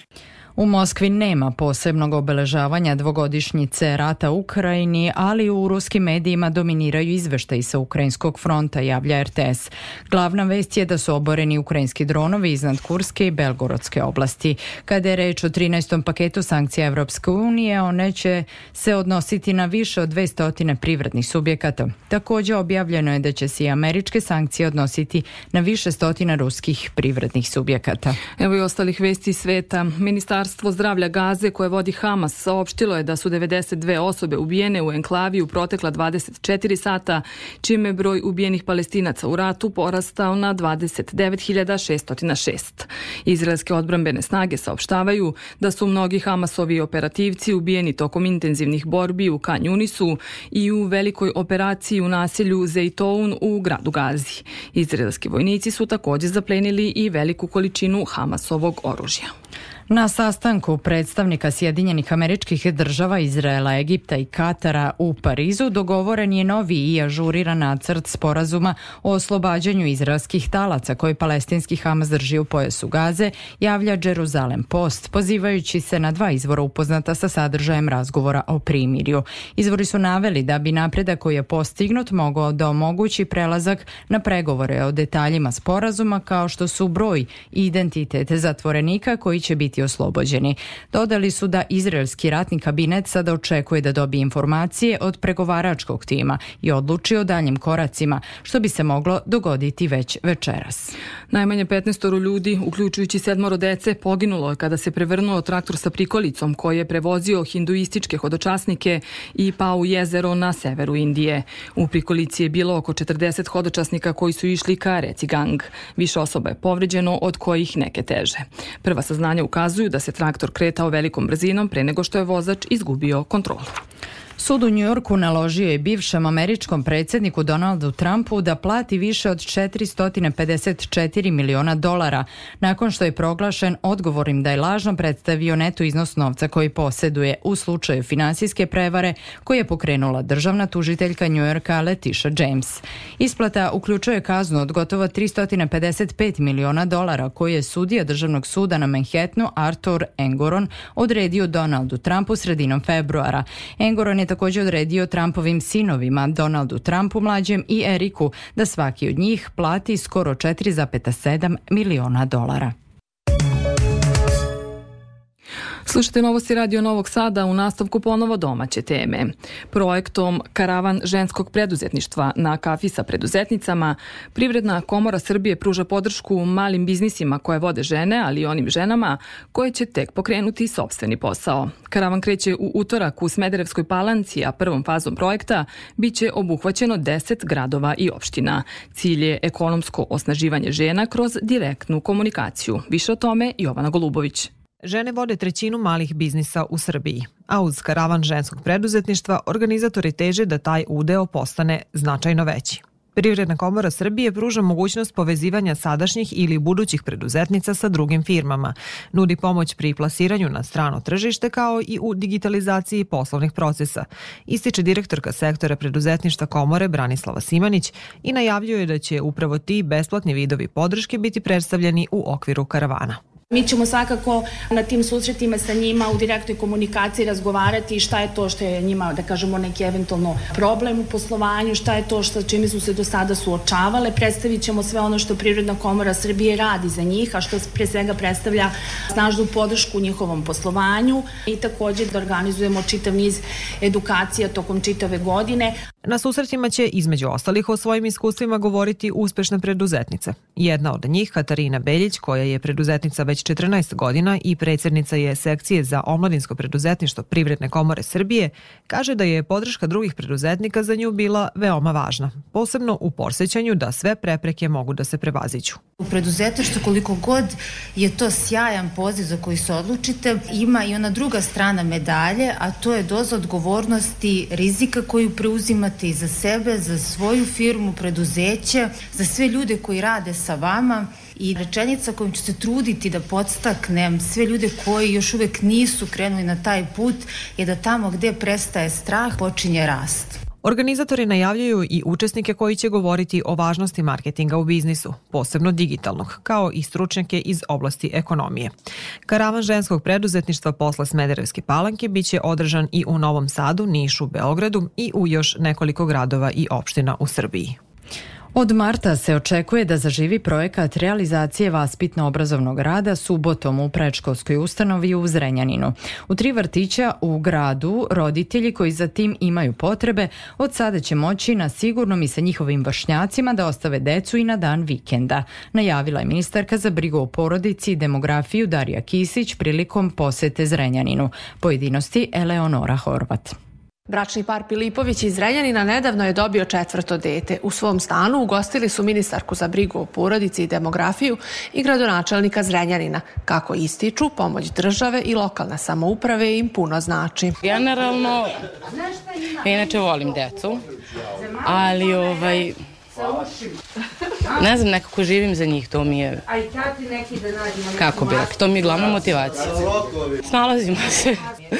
U Moskvi nema posebnog obeležavanja dvogodišnjice rata u Ukrajini, ali u ruskim medijima dominiraju izveštaji sa Ukrajinskog fronta, javlja RTS. Glavna vest je da su oboreni ukrajinski dronovi iznad Kurske i Belgorodske oblasti. Kada je reč o 13. paketu sankcija Evropske unije, one će se odnositi na više od 200 privrednih subjekata. Takođe objavljeno je da će se i američke sankcije odnositi na više stotina ruskih privrednih subjekata. Evo i ostalih vesti sveta. Ministar Ministarstvo zdravlja Gaze koje vodi Hamas saopštilo je da su 92 osobe ubijene u enklavi u protekla 24 sata, čime broj ubijenih palestinaca u ratu porastao na 29.606. Izraelske odbrambene snage saopštavaju da su mnogi Hamasovi operativci ubijeni tokom intenzivnih borbi u Kan Yunisu i u velikoj operaciji u naselju Zejtoun u gradu Gazi. Izraelski vojnici su takođe zaplenili i veliku količinu Hamasovog oružja. Na sastanku predstavnika Sjedinjenih američkih država Izraela, Egipta i Katara u Parizu dogovoren je novi i ažuriran nacrt sporazuma o oslobađanju izraelskih talaca koji palestinski Hamas drži u pojasu Gaze, javlja Jeruzalem Post, pozivajući se na dva izvora upoznata sa sadržajem razgovora o primirju. Izvori su naveli da bi napredak koji je postignut mogao da omogući prelazak na pregovore o detaljima sporazuma kao što su broj i identitet zatvorenika koji će biti biti oslobođeni. Dodali su da izraelski ratni kabinet sada očekuje da dobije informacije od pregovaračkog tima i odluči o daljim koracima, što bi se moglo dogoditi već večeras. Najmanje 15 ljudi, uključujući sedmoro dece, poginulo je kada se prevrnuo traktor sa prikolicom koji je prevozio hinduističke hodočasnike i pao u jezero na severu Indije. U prikolici je bilo oko 40 hodočasnika koji su išli ka reci Gang. Više osoba je povređeno, od kojih neke teže. Prva saznanja ukazuju ukazuju da se traktor kretao velikom brzinom pre nego što je vozač izgubio kontrolu. Sud u Njujorku naložio je bivšem američkom predsjedniku Donaldu Trumpu da plati više od 454 miliona dolara nakon što je proglašen odgovornim da je lažno predstavio neto iznos novca koji poseduje u slučaju finansijske prevare koje je pokrenula državna tužiteljka Njujorka Letiša James. Isplata uključuje kaznu od gotovo 355 miliona dolara koju je sudija državnog suda na Manhattanu Arthur Engoron odredio Donaldu Trumpu sredinom februara. Engoron je takođe odredio Trumpovim sinovima, Donaldu Trumpu mlađem i Eriku, da svaki od njih plati skoro 4,7 miliona dolara. Slušajte novosti Radio Novog Sada u nastavku ponovo domaće teme. Projektom Karavan ženskog preduzetništva na kafi sa preduzetnicama, Privredna komora Srbije pruža podršku malim biznisima koje vode žene, ali i onim ženama koje će tek pokrenuti sobstveni posao. Karavan kreće u utorak u Smederevskoj palanci, a prvom fazom projekta biće obuhvaćeno 10 gradova i opština. Cilj je ekonomsko osnaživanje žena kroz direktnu komunikaciju. Više o tome Jovana Golubović. Žene vode trećinu malih biznisa u Srbiji, a uz karavan ženskog preduzetništva organizatori teže da taj udeo postane značajno veći. Privredna komora Srbije pruža mogućnost povezivanja sadašnjih ili budućih preduzetnica sa drugim firmama, nudi pomoć pri plasiranju na strano tržište kao i u digitalizaciji poslovnih procesa, ističe direktorka sektora preduzetništva komore Branislava Simanić i najavljuje da će upravo ti besplatni vidovi podrške biti predstavljeni u okviru karavana. Mi ćemo svakako na tim susretima sa njima u direktnoj komunikaciji razgovarati šta je to što je njima, da kažemo, neki eventualno problem u poslovanju, šta je to što čime su se do sada suočavale. Predstavit ćemo sve ono što Prirodna komora Srbije radi za njih, a što pre svega predstavlja snažnu podršku u njihovom poslovanju i takođe da organizujemo čitav niz edukacija tokom čitave godine. Na susretima će između ostalih o svojim iskustvima govoriti uspešne preduzetnice. Jedna od njih, Katarina Beljić, koja je preduzetnica već 14 godina i predsjednica je sekcije za omladinsko preduzetništvo Privredne komore Srbije, kaže da je podrška drugih preduzetnika za nju bila veoma važna, posebno u porsećanju da sve prepreke mogu da se prevaziću. U preduzetništvu koliko god je to sjajan poziv za koji se odlučite, ima i ona druga strana medalje, a to je doza odgovornosti rizika koju preuzimate i za sebe, za svoju firmu, preduzeće, za sve ljude koji rade sa vama i rečenica kojom ću se truditi da podstaknem sve ljude koji još uvek nisu krenuli na taj put je da tamo gde prestaje strah počinje rast. Organizatori najavljaju i učesnike koji će govoriti o važnosti marketinga u biznisu, posebno digitalnog, kao i stručnjake iz oblasti ekonomije. Karavan ženskog preduzetništva posle Smederevske palanke biće održan i u Novom Sadu, Nišu, Beogradu i u još nekoliko gradova i opština u Srbiji. Od marta se očekuje da zaživi projekat realizacije vaspitno-obrazovnog rada subotom u predškolskoj ustanovi u Zrenjaninu. U tri vrtića u gradu roditelji koji za tim imaju potrebe od sada će moći na sigurnom i sa njihovim vršnjacima da ostave decu i na dan vikenda. Najavila je ministarka za brigu o porodici i demografiju Darija Kisić prilikom posete Zrenjaninu. Pojedinosti Eleonora Horvat. Bračni par Pilipović iz Renjanina nedavno je dobio četvrto dete. U svom stanu ugostili su ministarku za brigu o porodici i demografiju i gradonačelnika Zrenjanina. Kako ističu, pomoć države i lokalne samouprave im puno znači. Generalno, ja inače volim decu, ali ovaj, Ne znam, nekako živim za njih, to mi je... A i tati neki da nađemo... Kako bi to mi je glavna motivacija. Snalazimo se.